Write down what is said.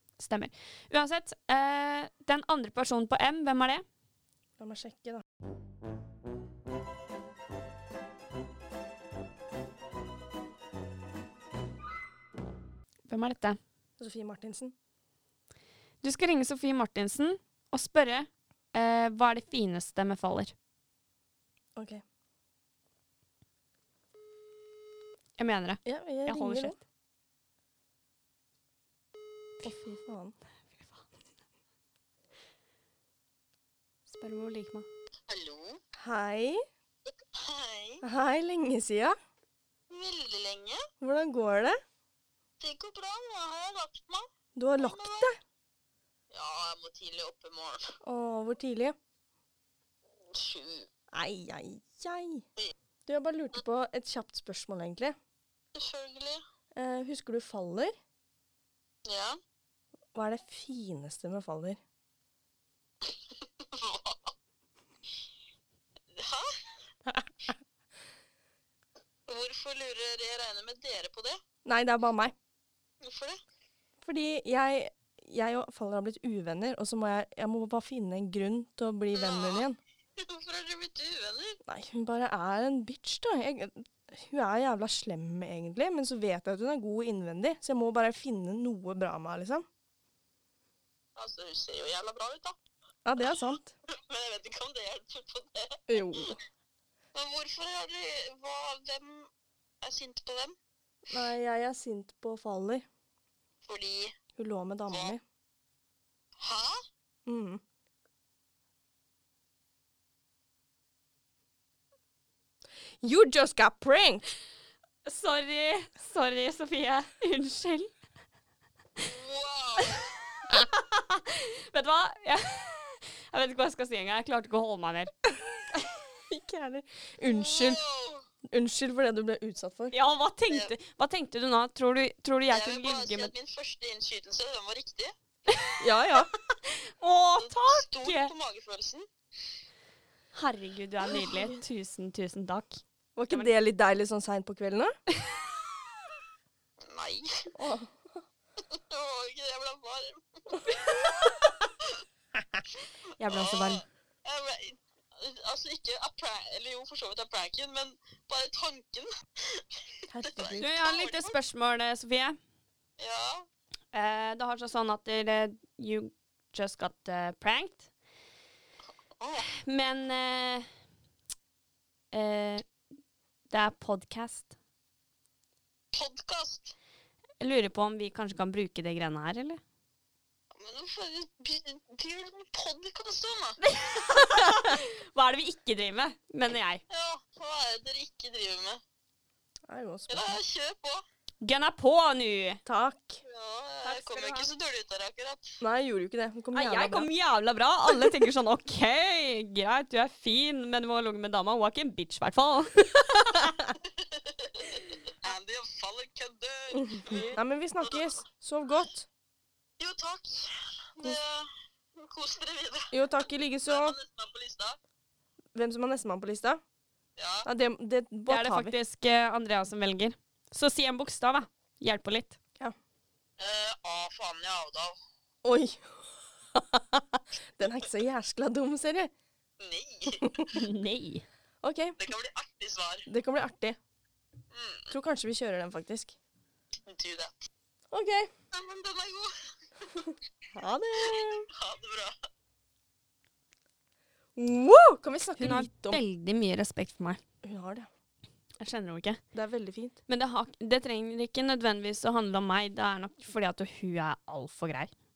Stemmer. Uansett, eh, den andre personen på M, hvem er det? La meg sjekke, da. Hvem er dette? Sofie Martinsen. Du skal ringe Sofie Martinsen og spørre eh, hva er det fineste med Faller. OK. Jeg mener det. Ja, jeg, Jeg holder ringer nå. kjeft. Å, fy faen. Spør om hun liker meg. Hallo? Hei. Hei. Hei, lenge sia. Veldig lenge. Hvordan går det? Det går bra. Nå har jeg lagt meg. Du har lagt deg. Ja, jeg må tidlig opp i morgen. Å, hvor tidlig? Sju. Ei, ei, ei. Du, jeg bare lurte på et kjapt spørsmål, egentlig. Selvfølgelig. Eh, husker du Faller? Ja. Hva er det fineste med Faller? Hæ? Hvorfor lurer jeg regner med dere på det? Nei, det er bare meg. Hvorfor det? Fordi jeg, jeg og Faller har blitt uvenner, og så må jeg, jeg må bare finne en grunn til å bli venner igjen. Hvorfor har dere blitt uvenner? Nei, hun bare er en bitch, da. Jeg, hun er jævla slem, egentlig, men så vet jeg at hun er god innvendig, så jeg må bare finne noe bra med henne, liksom. Altså, hun ser jo jævla bra ut, da. Ja, det er sant. Men jeg vet ikke om det hjelper på det. Jo. Men hvorfor har dere Hva Hvem er sint på hvem? Nei, jeg er sint på Faller. Fordi Hun lå med dama mi. Hæ? Mm. You just got pranked! Sorry, sorry, Sofie. Unnskyld. Wow! Vet du hva? Jeg, jeg vet ikke hva jeg skal si engang. Jeg klarte ikke å holde meg mer. Ikke jeg heller. Unnskyld. Wow. Unnskyld for det du ble utsatt for. Ja, hva tenkte, hva tenkte du nå? Tror du, tror du jeg Jeg vil kunne bare si ligge med at min første innskytelse den var riktig. Ja, ja. Å, Stort takk! på magefølelsen. Herregud, du er nydelig. Tusen, tusen takk. Var ikke det litt deilig sånn seint på kvelden, da? Nei. Åh. Det var ikke det. Jeg ble varm. Jeg ble også varm. Jeg ble, altså ikke av prank, eller jo, for så vidt av pranken, men bare tanken. Du, Herregud. jeg har et lite spørsmål, eh, Sofie. Ja. Eh, det har seg sånn at dere You just got eh, pranked. Åh. Men eh, eh, det er podkast. Podkast. Jeg lurer på om vi kanskje kan bruke de greiene her, eller? Men hvorfor driver du med podkast sånn, da? Hva er det vi ikke driver med, mener jeg. Ja, hva er det dere ikke driver med? Det er jo også Ja, bra. kjør på. Gunna på nå! Takk. Ja, Takk jeg skal kom du ha. ikke så dårlig ut der akkurat. Nei, jeg gjorde jo ikke det. Hun kom Nei, jævla jeg bra. kom jævla bra. Alle tenker sånn OK, greit, du er fin, men du må ligge med dama. Hun er ikke en bitch, i hvert fall. Andy og Faller kødder. Nei, men vi snakkes. Sov godt. Jo, takk. Det, kos dere videre. Jo, takk i likeså. Hvem er nestemann på lista? Hvem som er nestemann på lista? Ja. Nei, det, det, Det bare er det tar vi. faktisk eh, Andrea som velger. Så si en bokstav, da. Hjelper litt. Eh, A for Anja Avdal. Oi. Den er ikke så jæskla dum, ser du. Nei. Nei. OK, Det kan bli artig svar. det kan bli artig. Mm, Tror kanskje vi kjører den, faktisk. do that. OK. Ja, men den er god. Ha det. Ha det bra. Wow! Kan vi snakke Hun har litt om veldig mye respekt for meg. Hun har det. Jeg kjenner henne ikke. Det er veldig fint. Men det, har, det trenger ikke nødvendigvis å handle om meg. Det er nok fordi at hun er altfor grei.